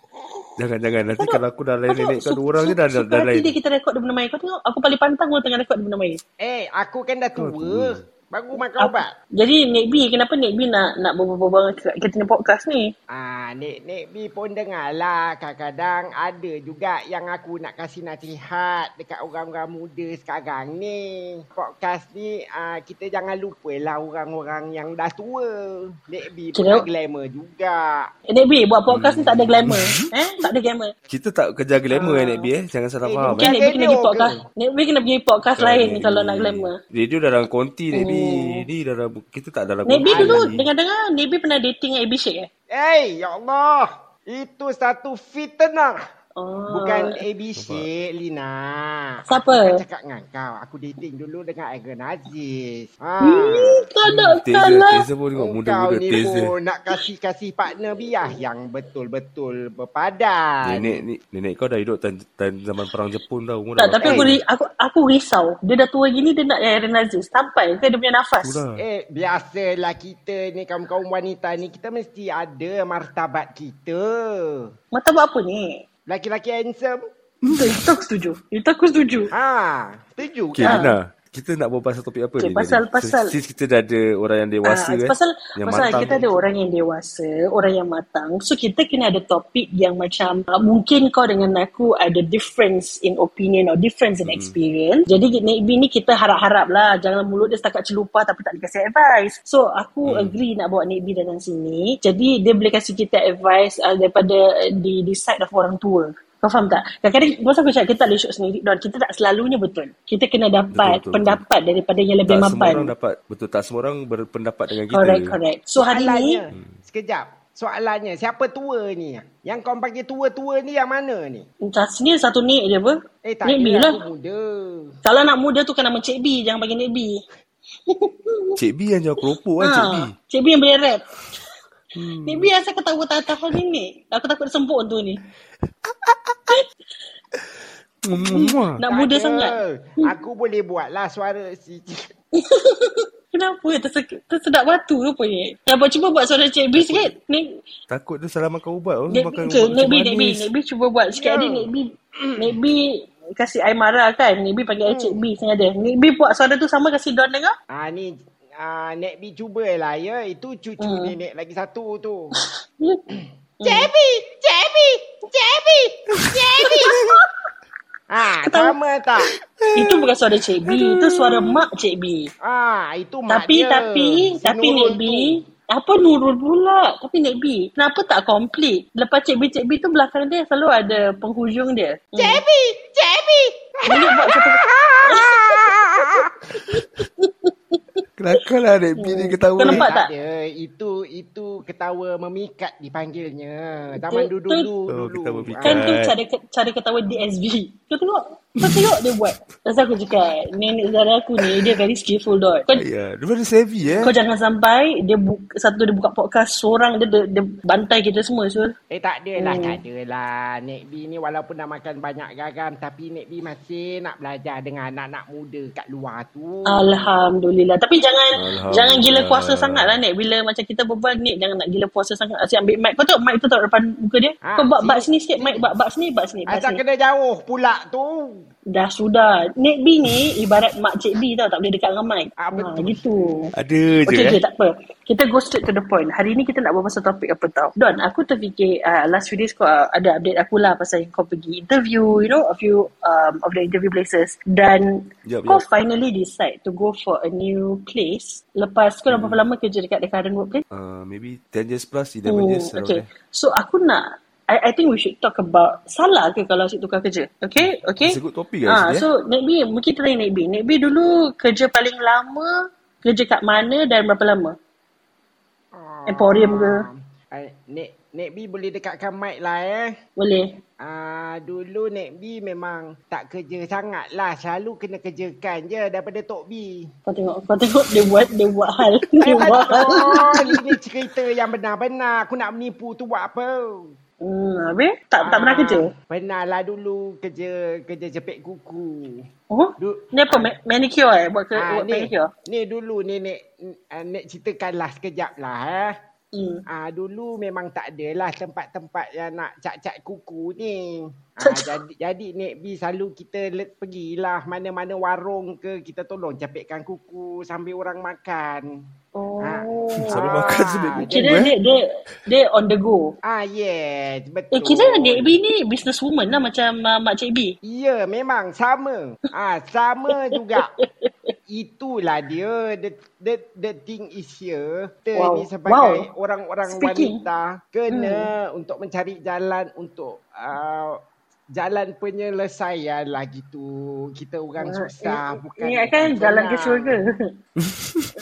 jangan-jangan nanti kalau aku dah lain Kau nenek tengok, kau dua orang je dah dah, super dah happy lain. dia kita rekod dia benda main. Kau tengok, aku paling pantang orang tengah rekod dia benda main. Eh, aku kan dah Kau tua. tua. Baru makan ubat. Jadi Nek B, kenapa Nek B nak nak berbual-bual kat kita punya podcast ni? Ah, Nek Nek B pun dengar lah kadang-kadang ada juga yang aku nak kasih nasihat dekat orang-orang muda sekarang ni. Podcast ni ah, kita jangan lupalah orang-orang yang dah tua. Nek B pun Kira- ada glamour juga. Eh, Nek B, buat podcast ni tak ada glamour. Hmm. eh? Tak ada glamour. Kita tak kerja glamour Ah. eh, Nek B eh. Jangan salah Eh, faham Mungkin Dah Nek B kena radio pergi ke? podcast. Nek B kena pergi podcast lain ni kalau nak glamour. Radio dalam konti Nek B. Oh. Ni dalam, kita tak dalam Nek B konti. dulu dengar-dengar Nek B pernah dating dengan AB Sheikh eh? Hey, ya Allah. Itu satu fitnah. Oh. Bukan ABC, Lina. Siapa? Aku cakap dengan kau. Aku dating dulu dengan Egan Aziz. Ha. Hmm, tak lah. ada Teza, kalah. Teza pun tengok Oh, Kau muda-muda ni Teza. pun nak kasih-kasih partner biah yang betul-betul berpadan. Nenek ni, nenek kau dah hidup tan, tan zaman perang Jepun tau. Umur Tak, dah tapi Eh. aku, ri- aku aku risau. Dia dah tua gini, dia nak Aaron Aziz. Sampai ke dia punya nafas? Tu lah. Eh, biasalah kita ni kaum-kaum wanita ni kita mesti ada martabat kita. Mata buat apa ni? Laki-laki handsome. Betul, itu aku setuju. Itu aku setuju. Ha, setuju Okay, kan? Ah. Lina. Kita nak berbual pasal topik apa Okay, ni? pasal- tadi? pasal. Since, since kita dah ada orang yang dewasa Ah, eh. pasal pasal matang. kan. kita ada orang yang dewasa, orang yang matang. So kita kena ada topik yang macam ah, mungkin kau dengan aku ada difference in opinion or difference in Hmm. experience. Jadi Nek B ni kita harap-harap lah jangan mulut dia setakat celupah tapi tak dikasih advice. So aku Hmm. agree nak bawa Nek B datang sini. Jadi dia boleh kasi kita advice ah, daripada ah, di, di side of orang tua. Kau faham tak? Kadang-kadang masa aku cakap kita tak boleh shoot sendiri Don. Kita tak selalunya betul. Kita kena dapat betul, betul. pendapat daripada yang Tak lebih semua mapan. orang dapat, betul tak semua orang berpendapat dengan kita. Correct, correct. So hari ni, Soalannya, Hmm. sekejap. Soalannya, siapa tua ni? Yang kau panggil tua-tua ni yang mana ni? Tasnya Hmm. satu Nik je apa? Eh, tak Nik B kira lah. aku muda. Kalau nak muda tu kan nama Cik B. Jangan panggil Nik B. Ha, Cik B yang jangan keropok kan Ah. Cik B. Hmm. Cik B yang boleh rap. Nik B asal ketawa tak tahan ni Nik. Aku takut sempuk tu ni. Muah. Nak Tak Hmm. muda ada. sangat. Aku boleh buat lah suara si... Kenapa? Terse- tersedak batu ke apa ni? Dapat cuba buat suara Cik B sikit. Nik, Takut dia salah makan ubat. orang Nek B, makan okay, ubat Nek B, macam Nek B, manis. Nek B cuba buat sikit Ya. yeah. hari Nek B, Nek B kasih I marah kan. Nek B panggil I Hmm. Cik B sengaja. Nek B buat suara tu sama kasih Don dengar. Ah ni ah, Nek B cubalah ya. Itu cucu Hmm. nenek lagi satu tu. Ya. Eh. Cebi, Cebi, Cebi, Cebi. Ah Ketawa. sama tak? Itu bukan suara Cik B, itu suara mak Cik B. Ah itu mak Tapi dia. tapi Si tapi Nek Nurul B apa Nurul pula? Tapi Nek B, kenapa tak komplit? Lepas Cik B, Cik B tu belakang dia selalu ada penghujung dia. Cik B, Cik B. Boleh buat satu Kelakarlah Nek B ni ketawa. tu. Hmm. Kau nampak Eh, tak? Ada. Itu itu ketawa memikat dipanggilnya. Zaman Tu- dulu tu- dulu. Oh, ketawa memikat. Kan tu Right. cara cara ketawa DSV. Kau tengok, kau tengok dia buat. Lepas tu aku cakap, nenek saudara aku ni, dia very skillful dot. Kau, Ya, dia ada savvy eh. kau jangan sampai, dia bu- satu dia buka podcast, seorang dia, dia, dia bantai kita semua. So, Eh tak adalah, Hmm. tak adalah. Nek B ni walaupun dah makan banyak garam tapi Nek B masih nak belajar dengan anak-anak muda kat luar tu. Ah, Alhamdulillah. Tapi jangan Alhamdulillah. jangan gila kuasa sangat lah, Nek. Bila macam kita berbual, Nek, jangan nak gila kuasa sangat. Asyik ambil mic. Kau tengok mic tu taruh depan muka dia. Ah, Kau bak-bak sini. sini sikit, mic bak-bak sini, bak sini, bak Asal sini. kena jauh pula tu. Dah sudah. Nek B ni ibarat mak Cik B tau. Tak boleh dekat dengan mic. Ah, Ha, betul. gitu. Ada je Okay, okay, eh. tak apa. Kita go straight to the point. Hari ni kita nak berbual pasal topik apa tau. Don, aku terfikir uh, last few days kau uh, ada update aku lah pasal yang kau pergi interview, you know, a few um, of the interview places. Dan Yup, kau yup. finally decide to go for a new place. Lepas kau dah Hmm. berapa lama kerja dekat the current workplace? Uh, maybe 10 years plus, 11 Oh, years. around okay. there. So aku nak I, I think we should talk about salah ke kalau asyik tukar kerja. Okay? Okay? It's a Hmm. good topic, guys, Ah, ni, eh. So, Nek B, mungkin kita tanya Nek B. Nek B dulu kerja paling lama, kerja kat mana dan berapa lama? Emporium ke? Ah, Nek, Nek B boleh dekatkan mic lah eh. Boleh. Ah, dulu Nek B memang tak kerja sangat lah. Selalu kena kerjakan je daripada Tok B. Kau tengok, kau tengok dia buat, dia buat hal. Dia Eh, buat hal. betul. Ini cerita yang benar-benar. Aku nak menipu tu buat apa? Hmm, habis? Tak, tak pernah Ah, kerja? Pernah lah dulu kerja kerja jepit kuku. Oh? Du- Ni apa, ma- manicure eh? Buat, ke, buat Ah, ni, manicure? ni dulu ni nek, ah, nek ceritakan lah sekejap lah eh. Hmm. Ah dulu memang tak adalah tempat-tempat yang nak cak-cak kuku ni. Ah Cak-cak. jadi jadi Nek B selalu kita le- pergilah mana-mana warung ke kita tolong capitkan kuku sambil orang makan. Oh. Ah. Selalu Ah, makan sambil kuku, Kira eh. dia, dia dia on the go. Ah yes, betul. Eh kira Nek B ni businesswoman lah macam uh, Mak Cik B. Ya, memang sama. Ah, sama juga. Itulah dia the the the thing is here. Kita Wow. wow. ni sebagai Wow. orang-orang Speaking. wanita kena hmm. untuk mencari jalan untuk uh, jalan penyelesaian lah gitu. Kita Ah, orang susah ini- bukan. lah. Ini akan senang. jalan ke syurga.